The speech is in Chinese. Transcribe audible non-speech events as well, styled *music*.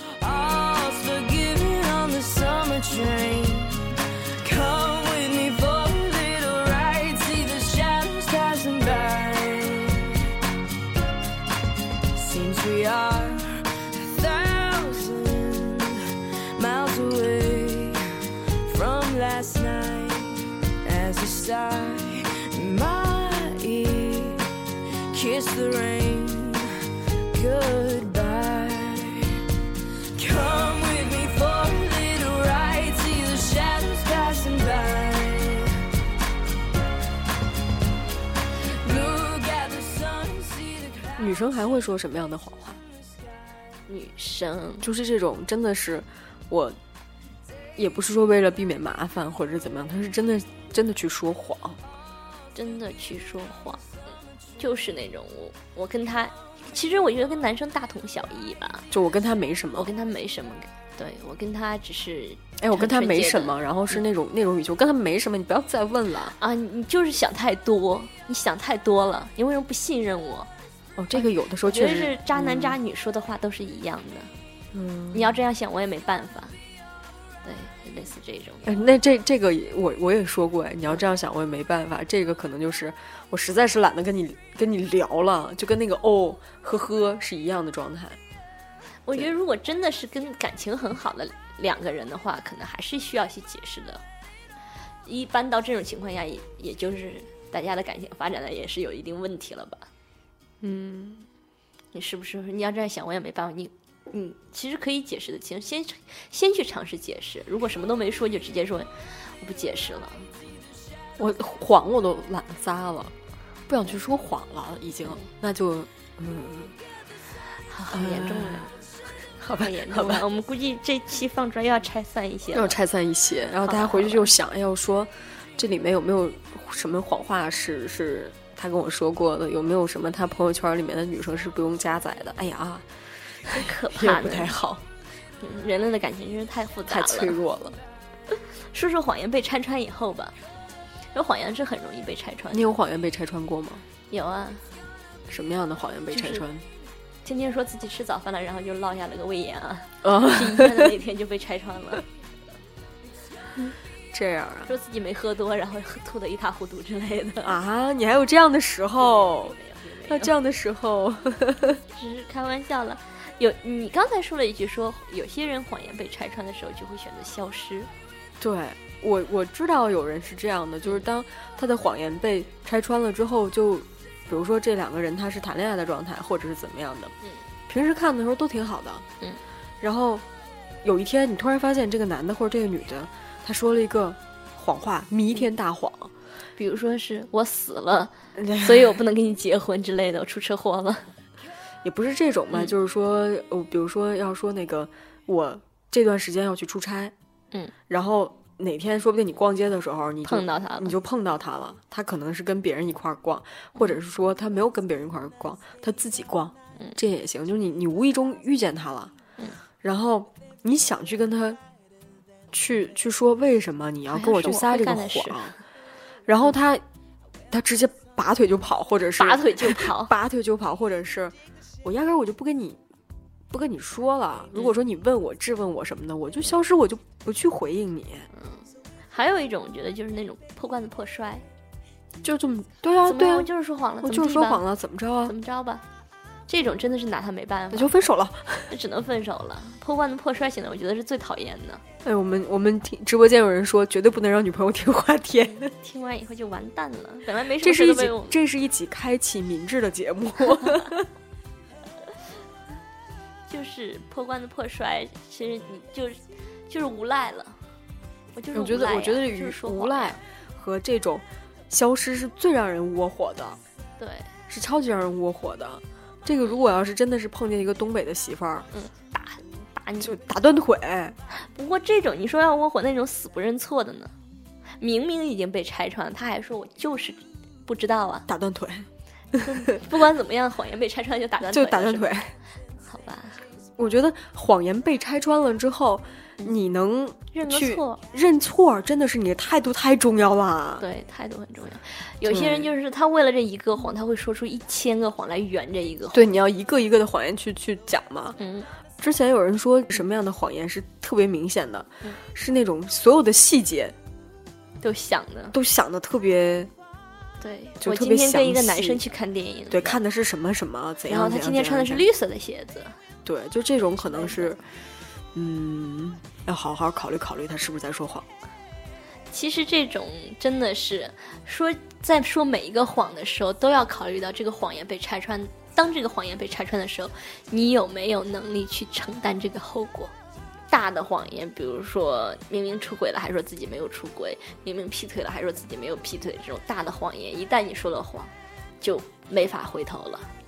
All's forgiven on the summer train. Come with me for a little ride, see the shadows passing by. Seems we are a thousand miles away from last night. As a sigh in my ear, kiss the rain goodbye. Come with me for a little ride, see the shadows passing by. Look at the sun, see the clouds. 女生还会说什么样的谎话？女生就是这种，真的是我，也不是说为了避免麻烦或者是怎么样，他是真的真的去说谎。真的去说谎，就是那种我我跟他，其实我觉得跟男生大同小异吧，就我跟他没什我么，跟他没什么，对我跟他只是哎，我跟他很纯没洁什的嗯么，然后是那种那种语气，我跟他没什么，你不要再问了。啊，你你就是想太多，你想太多了，你为什么不信任我？哦，这个有的时候我觉确得实嗯是渣男渣女说的话都是一样的，嗯，你要这样想我也没办法，对，类似这种，哎，那这这个也我我也说过，哎，你要这样想，我也没办法。这个可能就是我实在是懒得跟你跟你聊了，就跟那个哦呵呵是一样的状态。我觉得如果真的是跟感情很好的两个人的话，可能还是需要一些解释的。一般到这种情况下，也也就是大家的感情发展的也是有一定问题了吧？嗯，你是不是你要这样想，我也没办法。你你其实可以解释的清，先先去尝试解释。如果什么都没说，就直接说我不解释了。我谎我都懒得撒了，不想去说谎了，已经。那就好好严重啊！好吧太，严重啊了，我们估计这期放出来又要拆散一些要了。拆散一些，然后大好家了回去好就想，哎呦，说这里面有没有什么谎话是是他跟我说过的，有没有什么他朋友圈里面的女生是不用加载的？哎呀，真可这怕个不的，嗯太好，人类的感情真是太复杂太了，脆弱了。说说谎言被拆穿以后吧，有谎言是很容易被拆穿你。有谎言被拆穿过吗？有啊，什么样的谎言被拆穿？天天说自己吃早饭了，然后就落下了个胃炎啊，啊，第一天的那天就被拆穿了，这样啊说自己没喝多，然后吐得一塌糊涂之类的。啊！你还有这样的时候？没有，没有哦那这样的时候，只是开玩笑了。有你刚才说了一句说，有些人谎言被拆穿的时候就会选择消失。对我我知道有人是这样的，就是当他的谎言被拆穿了之后，就比如说这两个人他是谈恋爱的状态，或者是怎么样的，嗯平时看的时候都挺好的，嗯，然后有一天你突然发现这个男的或者这个女的，他说了一个谎话，弥天大谎，比如说是我死 *laughs* 了，所以我不能跟你结婚之类的，我出车祸了。也不是这种吧，嗯就是说，呃，比如说要说那个我这段时间要去出差，嗯，然后哪天说不定你逛街的时候你就碰到他了你就碰到他了，他可能是跟别人一块儿逛，或者是说他没有跟别人一块儿逛，他自己逛，嗯这也行，就是你你无意中遇见他了，嗯然后你想去跟他去去说为什么你要好像跟我哎是去我撒会这个干的谎事，然后他他直接拔腿就跑，或者是拔腿就跑，拔腿就跑，或者是我压根儿我就不跟你不跟你说嗯了。如果说你问我、质问我什么的，我就消失，我就不去回应你，还有一种，我觉得就是那种破罐子破摔，就这么对啊嗯怎么对了啊我，就是说谎了，怎我么就是地说吧谎，了，怎么着啊怎？么着吧？这种真的是拿他没办那法，就分手了。只能分手了。破罐子破摔型的，我觉得是最讨厌的。哎，我们我们听直播间有人说，绝对不能让女朋友听花 *laughs* 田。听完以后就完蛋了，本来没什这么事是一都起被我们，这是一起开启民智的节 *laughs* 目。就是破罐子破摔，其实你就是就是无赖了。我就是我觉无赖得呀我觉得就与是说无谎赖呀和这种消失是最让人窝火的，对，是超级让人窝火的。这个如果要是真的是碰见一个东北的媳妇儿，打你就打断腿，不过这种你说要窝火那种死不认错的呢，明明已经被拆穿了，他还说我就是不知道啊。打断腿，不管怎么样，谎言被拆穿就打断就腿，打断腿。是吧，好 *laughs* 吧，我觉得谎言被拆穿了之后，你能嗯认个去错，认错，真的是你的态度太重要了。对，态度很重要。有些人就是他为了这一个谎，他会说出一千个谎来圆这一个谎。对，你要一个一个的谎言去去讲嘛。嗯，之前有人说什么样的谎言是特别明显的，嗯是那种所有的细节都想的，都想的特别对就我特今别天跟一个详男生细去看电影，对，看的是什么什么怎然样。后他怎样今天穿的是，怎样绿色的鞋子，怎样对，就这种可能是，嗯，要好好考虑考虑他是不是在说谎。其实这种真的是说，在说每一个谎的时候，都要考虑到这个谎言被拆穿。当这个谎言被拆穿的时候，你有没有能力去承担这个后果？大的谎言，比如说明明出轨了，还说自己没有出轨；明明劈腿了，还说自己没有劈腿。这种大的谎言，一旦你说了谎，就没法回头了。